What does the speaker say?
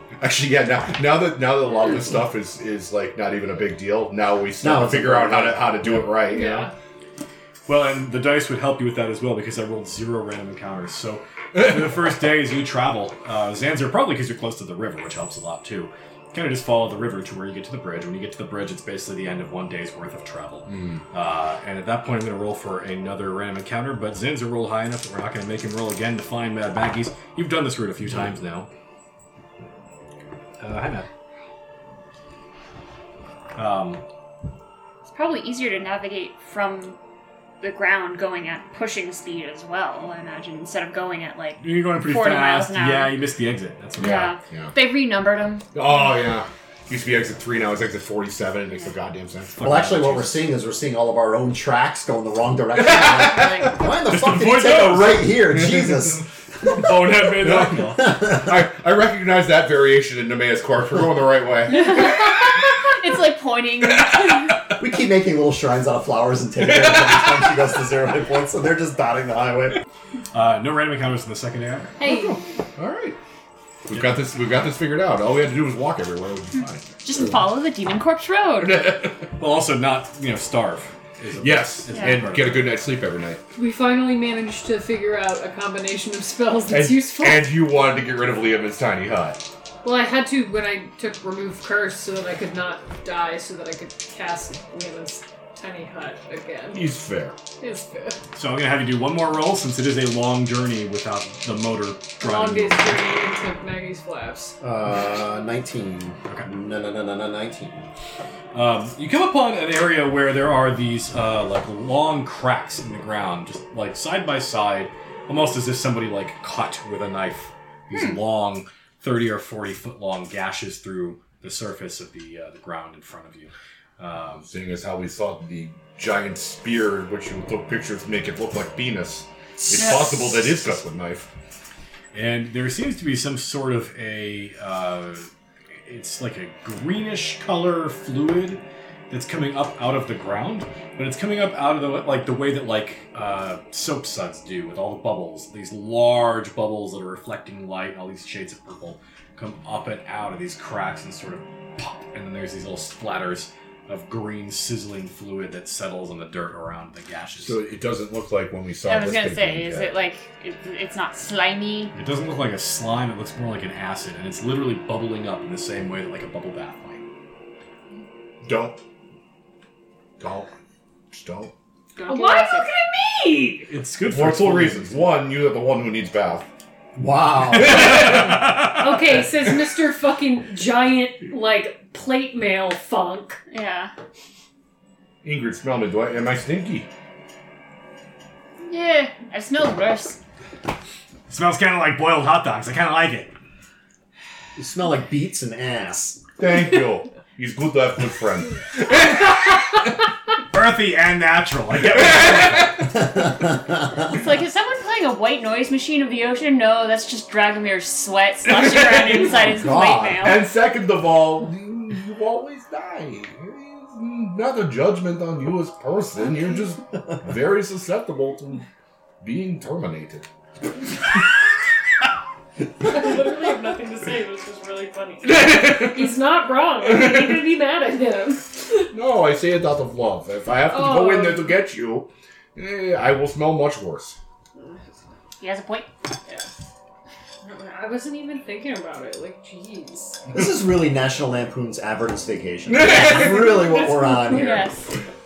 Actually, yeah. Now, now that now that a lot of this stuff is is like not even a big deal. Now we still Now have it's to figure out how to important. how to do it right. You know? Yeah. Well, and the dice would help you with that as well because I rolled zero random encounters. So, for the first day as you travel, uh, Zanzer, probably because you're close to the river, which helps a lot too, kind of just follow the river to where you get to the bridge. When you get to the bridge, it's basically the end of one day's worth of travel. Hmm. Uh, and at that point, I'm going to roll for another random encounter, but Zanzer rolled high enough that we're not going to make him roll again to find Mad Baggies. You've done this route a few times now. Uh, hi, Mad. Um, It's probably easier to navigate from the ground going at pushing speed as well, I imagine, instead of going at like. you're going pretty 40 fast. miles an hour. Yeah, you missed the exit. That's what Yeah. Yeah. They renumbered them. Oh yeah. Used to be exit three. Now it's exit forty-seven. It makes no goddamn sense. Well, actually, what we're seeing is we're seeing all of our own tracks going the wrong direction. I'm like, Why in the fuck did you avoid take it those. right here? Jesus. Oh, that made that I, I recognize that variation in Nemea's corpse. We're going the right way. It's like pointing. We keep making little shrines out of flowers and taking it every time she goes to zero hit points, so they're just dotting the highway. Uh, no random encounters in the second hour. Hey, All right. We've got this. We've got this figured out. All we had to do was walk everywhere. We'd be fine. Just follow the Demon Corpse Road. Well, also not you know starve. Is a- Yes, is a part and of get a it. good night's sleep every night. We finally managed to figure out a combination of spells that's And, useful. and you wanted to get rid of Liam's tiny hut. well, I had to when I took remove curse so that I could not die, so that I could cast Lena's tiny hut again. He's fair. It's good. So I'm gonna have you do one more roll since it is a long journey without the motor driving. Longest journey into Maggie's flaps. Uh, 19. Okay. No, no, no, no, no, 19. Um, you come upon an area where there are these uh, like long cracks in the ground, just like side by side, almost as if somebody like cut with a knife these long, thirty or forty foot long gashes through the surface of the uh, the ground in front of you. Um, Seeing as how we saw the giant spear, which you took pictures to make it look like Venus, it's possible that is cut with knife. and there seems to be some sort of a uh, it's like a greenish color fluid that's coming up out of the ground but it's coming up out of the like the way that like uh, soap suds do with all the bubbles these large bubbles that are reflecting light and all these shades of purple come up and out of these cracks and sort of pop and then there's these little splatters of green sizzling fluid that settles on the dirt around the gashes So it doesn't look like when we saw. I was this gonna big say, thing is yet. it like. It, it's not slimy? It doesn't look like a slime, it looks more like an acid, and it's literally bubbling up in the same way that like a bubble bath might. Don't. Don't. Just don't. Don't do Why acid. look at me? It's good For two reasons. One, you're the one who needs bath. Wow. Okay, says Mr. fucking giant, like, plate mail funk. Yeah. Ingrid smelled it. Do I, am I stinky? Yeah. I smell worse. smells kinda like boiled hot dogs. I kinda like it. You smell like beets and ass. Thank you. He's good to have good friend. Earthy and natural. I get what It's like, is someone playing a white noise machine of the ocean? No, that's just Dragomir's sweat sloshing around inside his God. plate mail. And second of all, you you always die. It's Not a judgment on you as person. You're just very susceptible to being terminated. I literally have nothing to say, which is really funny. He's not wrong. I need to be mad at him. No, I say it out of love. If I have to go in there to get you, eh, I will smell much worse. He has a point. I wasn't even thinking about it. Like, jeez. This is really National Lampoon's Avernus Vacation. That's really what we're on here. Yes.